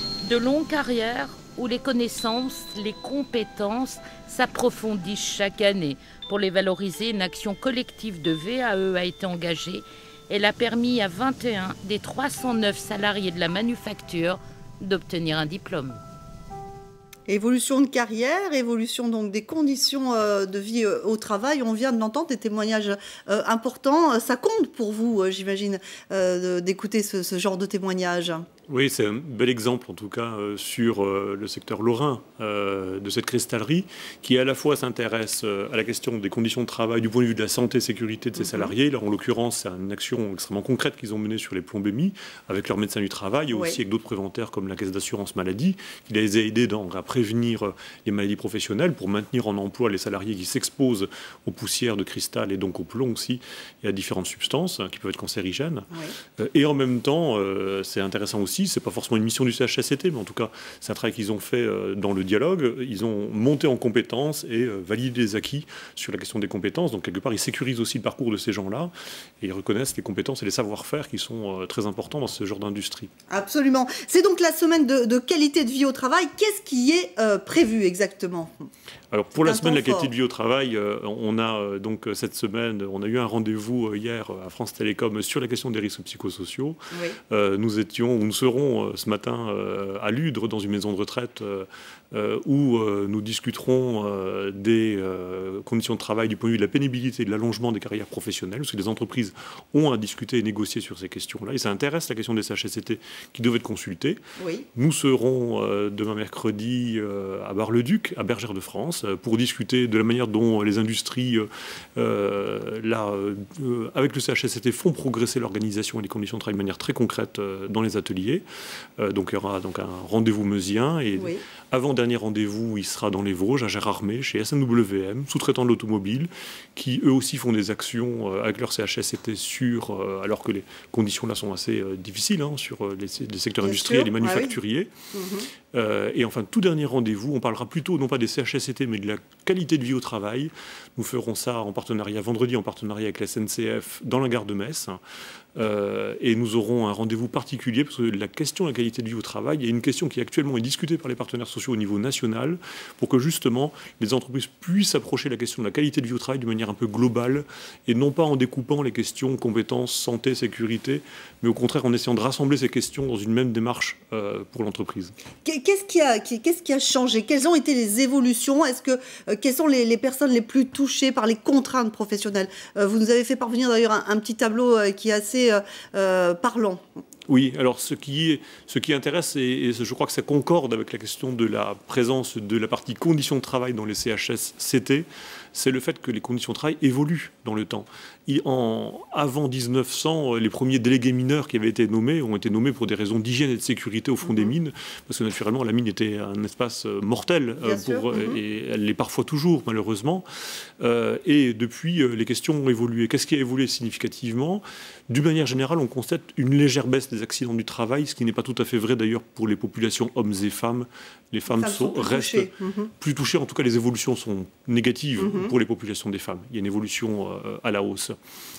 de longues carrières où les connaissances, les compétences s'approfondissent chaque année. Pour les valoriser, une action collective de VAE a été engagée. Elle a permis à 21 des 309 salariés de la manufacture d'obtenir un diplôme. Évolution de carrière, évolution donc des conditions euh, de vie euh, au travail. On vient de l'entendre, des témoignages euh, importants. Ça compte pour vous, j'imagine, d'écouter ce, genre de témoignages. Oui, c'est un bel exemple en tout cas euh, sur euh, le secteur lorrain euh, de cette cristallerie qui à la fois s'intéresse à la question des conditions de travail du point de vue de la santé et sécurité de ses mhm. salariés. Là, en l'occurrence, c'est une action extrêmement concrète qu'ils ont menée sur les plombémies avec leurs médecins du travail et aussi avec d'autres préventaires comme la caisse d'assurance maladie qui les a aidés à prévenir les maladies professionnelles pour maintenir en emploi les salariés qui s'exposent aux poussières de cristal et donc au plomb aussi et à différentes substances hein, qui peuvent être cancérigènes. et en même temps, c'est intéressant aussi c'est pas forcément une mission du CHSCT, mais en tout cas, c'est un travail qu'ils ont fait euh, dans le dialogue. Ils ont monté en compétences et euh, validé les acquis sur la question des compétences. Donc, quelque part, ils sécurisent aussi le parcours de ces gens-là et ils reconnaissent les compétences et les savoir-faire qui sont euh, très importants dans ce genre d'industrie. Absolument. C'est donc la semaine de, qualité de vie au travail. Qu'est-ce qui est prévu exactement? Alors pour la semaine de la qualité de vie au travail, euh, on a euh, donc euh, cette semaine, on a eu un rendez-vous hier à France Télécom sur la question des risques psychosociaux. nous étions, nous serons ce matin à Ludre dans une maison de retraite où nous discuterons des conditions de travail du point de vue de la pénibilité et de l'allongement des carrières professionnelles, parce que les entreprises ont à discuter et négocier sur ces questions-là. Et ça intéresse la question des CHSCT qui devaient être consultés. Nous serons demain mercredi à Bar-le-Duc, à Bergère de France euh, pour discuter de la manière dont les industries, euh, euh, là, avec le CHSCT, font progresser l'organisation et les conditions de travail de manière très concrète dans les ateliers. donc il y aura donc un rendez-vous meusien et avant-dernier rendez-vous, il sera dans les Vosges, à Gérardmer, chez SNWM, sous-traitant de l'automobile, qui eux aussi font des actions avec leur CHSCT sur, alors que les conditions là sont assez difficiles, hein, sur les, secteurs industriels et manufacturiers. Mhm. et enfin, tout dernier rendez-vous, on parlera plutôt non pas des CHSCT, mais de la qualité de vie au travail. Nous ferons ça en partenariat vendredi, en partenariat avec la SNCF dans la gare de Metz. Euh, et nous aurons un rendez-vous particulier parce que la question de la qualité de vie au travail est une question qui actuellement est discutée par les partenaires sociaux au niveau national pour que justement les entreprises puissent approcher la question de la qualité de vie au travail de manière un peu globale et non pas en découpant les questions compétences, santé, sécurité, mais au contraire en essayant de rassembler ces questions dans une même démarche euh, pour l'entreprise. Qu'est-ce qui, qui a changé? Quelles ont été les évolutions? Est-ce que euh, quelles sont les, personnes les plus touchées par les contraintes professionnelles Vous nous avez fait parvenir d'ailleurs un, petit tableau qui est assez euh, euh, parlant. Oui, alors ce qui, ce qui intéresse, et, je crois que ça concorde avec la question de la présence de la partie conditions de travail dans les CHS-CT, c'est le fait que les conditions de travail évoluent dans le temps. En, avant 1900, les premiers délégués mineurs qui avaient été nommés ont été nommés pour des raisons d'hygiène et de sécurité au fond des mhm. mines, parce que naturellement la mine était un espace euh, mortel, euh, pour, mhm. et elle l'est parfois toujours malheureusement. Euh, et depuis, les questions ont évolué. Qu'est-ce qui a évolué significativement? D'une manière générale, on constate une légère baisse des accidents du travail, ce qui n'est pas tout à fait vrai d'ailleurs pour les populations hommes et femmes. Les femmes, sont, restent mhm. plus touchées, en tout cas les évolutions sont négatives pour les populations des femmes. Il y a une évolution à la hausse.